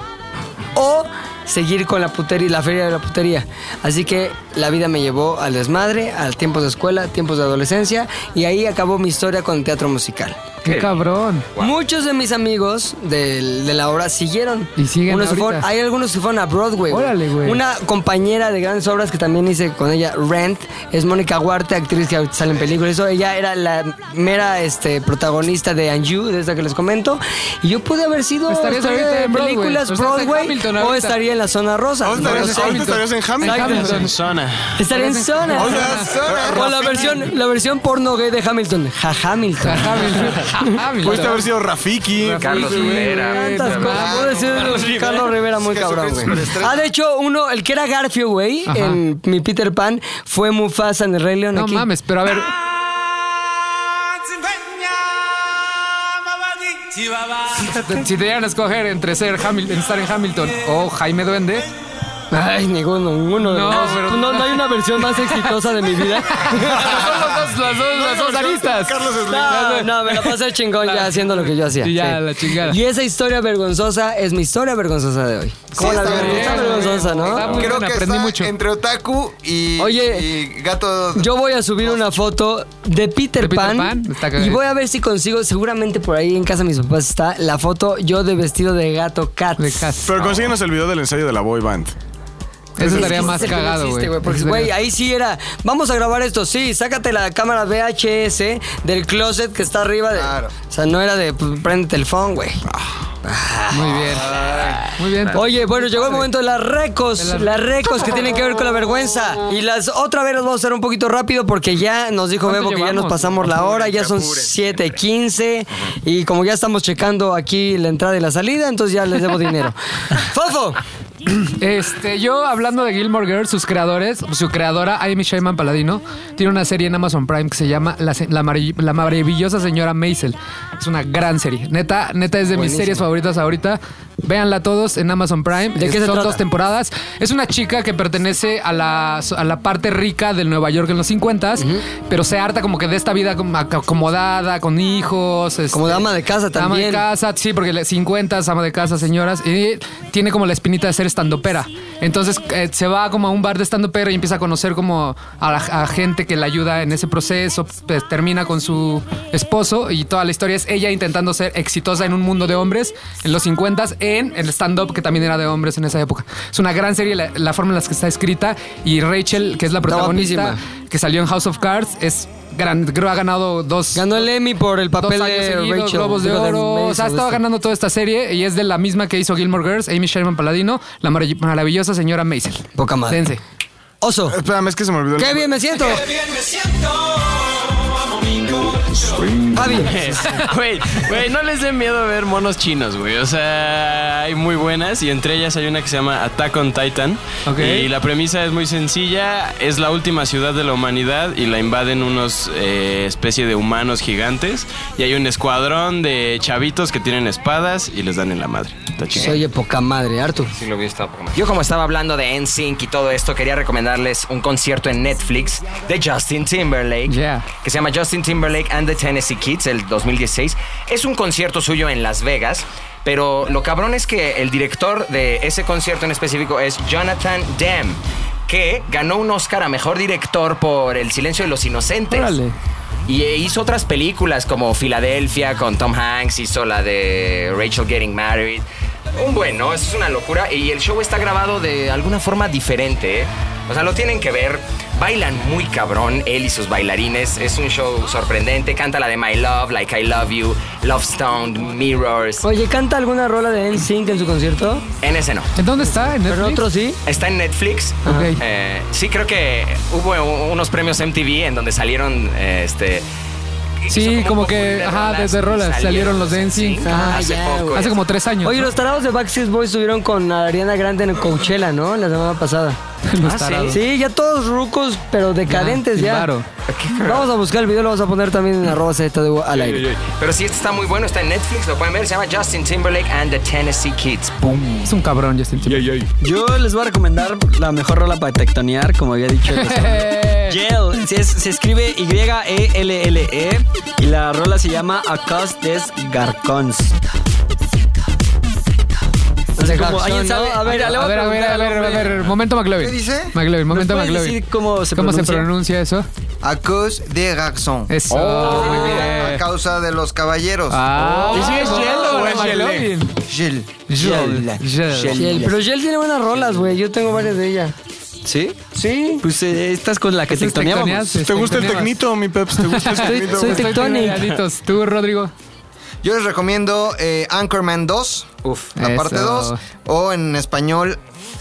O seguir con la putería, la feria de la putería. Así que la vida me llevó al desmadre, al tiempos de escuela, tiempos de adolescencia y ahí acabó mi historia con el teatro musical. Qué cabrón. Muchos de mis amigos del- de, la obra siguieron. Y siguen Unos se ahorita. fueron- hay algunos que fueron a Broadway. güey. Órale, güey. Una compañera de grandes obras que también hice con ella, Rent, es Mónica Huarte, actriz que ahorita sale en películas. Eso, ella era la mera este, protagonista de Anju, de esta que les comento. Y yo pude haber sido Estarías estrella ahorita de en Broadway. películas O estás en Broadway Hamilton o ahorita. estaría en la zona rosa. Ahorita No estarías- lo sé. ahorita estarías en Hamilton. Exacto. Hamilton. Zona. Estaría en zona. Ahorita zona. O la versión, la versión porno gay de Hamilton. Ja Hamilton. Pudiste haber sido Rafiki. Carlos Rivera. Tantas cosas. Puede ser Carlos Rivera, muy cabrón, güey. Ah, de hecho, uno, el que era Garfio, güey, Ajá. en mi Peter Pan, fue Mufasa en el Rey León. No aquí. Ah. mames, pero a ver. Si te dieran a escoger entre ser Hamilton, estar en Hamilton o Jaime Duende. Ay, ninguno, ninguno. No, No, pero- no, no hay una versión más exitosa de mi vida. Son los dos, las dos, las dos aristas. No, no, me la pasé chingón ya haciendo lo que yo hacía. Y Ah. ya, Sí. la chingada. Y esa historia vergonzosa es mi historia vergonzosa de hoy. ¿Cómo la está vieron? muy Está bien. vergonzosa, ¿no? Creo que está entre otaku y, y gato. Yo voy a subir una foto de Peter, ¿De Peter Pan, Pan? Está cagado. y voy a ver si consigo, seguramente por ahí en casa de mis papás está la foto yo de vestido de gato cat. De Pero consíguenos el video del ensayo de la boy band. Eso estaría más cagado, güey. Porque, Eso estaría- güey, ahí sí era, vamos a grabar esto, sí, sácate la cámara VHS del closet que está arriba. De, O sea, no era de pues, prende el phone, güey. ah. Muy bien. Muy bien. Oye, bueno, llegó el momento de las recos, las recos que tienen que ver con la vergüenza. Y las otra vez las vamos a hacer un poquito rápido porque ya nos dijo ¿Cuánto Bebo que ya llevamos? nos pasamos la hora, ya son 7.15 y como ya estamos checando aquí la entrada y la salida, entonces ya les debo dinero. ¡Fofo! Este, yo hablando de Gilmore Girls, sus creadores, su creadora Amy Shaiman Paladino, tiene una serie en Amazon Prime que se llama La, se- la marav- La maravillosa señora Maisel. Es una gran serie. Neta, neta es de mis Buenísimo. series favoritas ahorita. Véanla todos en Amazon Prime. ¿De qué se Son trata? dos temporadas. Es una chica que pertenece a la, a la parte rica del Nueva York en los 50s, pero se harta como que de esta vida como acomodada, con hijos. Como este, dama de casa Ama de también. casa, sí, porque le- 50, ama de casa, señoras. Y tiene como la espinita de ser estandopera. Entonces eh, se va como a un bar de estandopera y empieza a conocer como a, la- a gente que le ayuda en ese proceso. pues, termina con su esposo y toda la historia es ella intentando ser exitosa en un mundo de hombres en los 50 en el stand-up que también era de hombres en esa época. Es una gran serie la, la forma en la que está escrita y Rachel, que es la protagonista, guapísima. que salió en House of Cards, es... Gran, creo ha ganado dos. Ganó el Emmy por el papel Dos años de seguidos, Rachel. Globos de digo, de este. Oro. O sea, Maisel, estaba esta. ganando toda esta serie y es de la misma que hizo Gilmore Girls, Amy Sherman Paladino, la marav- maravillosa señora Maisel. Poca madre. Dense. Oso. Espérame, es que se me olvidó el ¡Qué bien me siento! Javi. Güey, güey, no les den miedo a ver monos chinos, güey. O sea, hay muy buenas y entre ellas hay una que se llama Attack on Titan. Ok. Y la premisa es muy sencilla. Es la última ciudad de la humanidad y la invaden unos eh, especie de humanos gigantes. Y hay un escuadrón de chavitos que tienen espadas y les dan en la madre. Está chido. Soy poca madre, Arthur. Sí, lo vi, Yo como estaba hablando de NSYNC y todo esto, quería recomendarles un concierto en Netflix de Justin Timberlake, Yeah. que se llama Justin Timberlake and the Tennessee Kids, el 2016. Es un concierto suyo en Las Vegas, pero lo cabrón es que el director de ese concierto en específico es Jonathan Demme, que ganó un Oscar a Mejor Director por El Silencio de los Inocentes. Y eh, hizo otras películas como Filadelfia con Tom Hanks, hizo la de Rachel Getting Married. Un buen, ¿no? Es una locura. Y el show está grabado de alguna forma diferente. ¿eh? O sea, lo tienen que ver. Bailan muy cabrón, él y sus bailarines. Es un show sorprendente. Canta la de My Love, Like I Love You, Love Stone, Mirrors. Oye, ¿canta alguna rola de NSYNC en su concierto? En ese no. ¿En dónde está? ¿En Pero Netflix? otro sí. Está en Netflix. Eh, sí, creo que hubo u- unos premios MTV en donde salieron eh, este. Sí, como que, ajá, desde rolas salieron los de NSYNC. Ajá. hace poco. Hace como tres años. Oye, ¿no? los tarados de Backstreet Boys estuvieron con Ariana Grande en Coachella, ¿no? La semana pasada. Los tarados. ah, Sí, ya todos rucos, pero decadentes sin ya. varo. Vamos a buscar el video, lo vamos a poner también en arroba Z de U al aire. Pero sí, este está muy bueno, está en Netflix, lo pueden ver, se llama Justin Timberlake and the Tennessee Kids. Es un cabrón, Justin Timberlake. Yo les voy a recomendar la mejor rola para tectonear, como había dicho. el oso. Yell. Se, es- se escribe E Y-E-L-L-E y la rola se llama Acos des Garcons. No sé cómo- ¿Alguien Garcón, ¿no? sabe? A ver, Mira, le A voy ver, a ver, a preguntar ver, al a ver, hombre. momento McLovin. ¿Qué dice? McLovin, ¿Nos momento puedes McLovin. decir cómo se pronuncia? pronuncia eso? A cause de Garzón. Eso. muy A bien. causa de los caballeros. Ah. Oh, ¿Y si es Yel o Ah, es McLovin? Yel. Yel. Yel. Shell, Pero Shell tiene buenas rolas, güey. Yo tengo varias de ella. ¿Sí? Sí. Pues eh, esta es con la que Esas tectoneamos. tectoneaste, ¿Te gusta el tectoneabas. tecnito, mi Peps? ¿Te gusta el tecnito? pues, soy Estoy tectónico. pegaditos. Tú, Rodrigo. Yo les recomiendo eh, Anchorman 2, Uf. la parte Eso. 2, o en español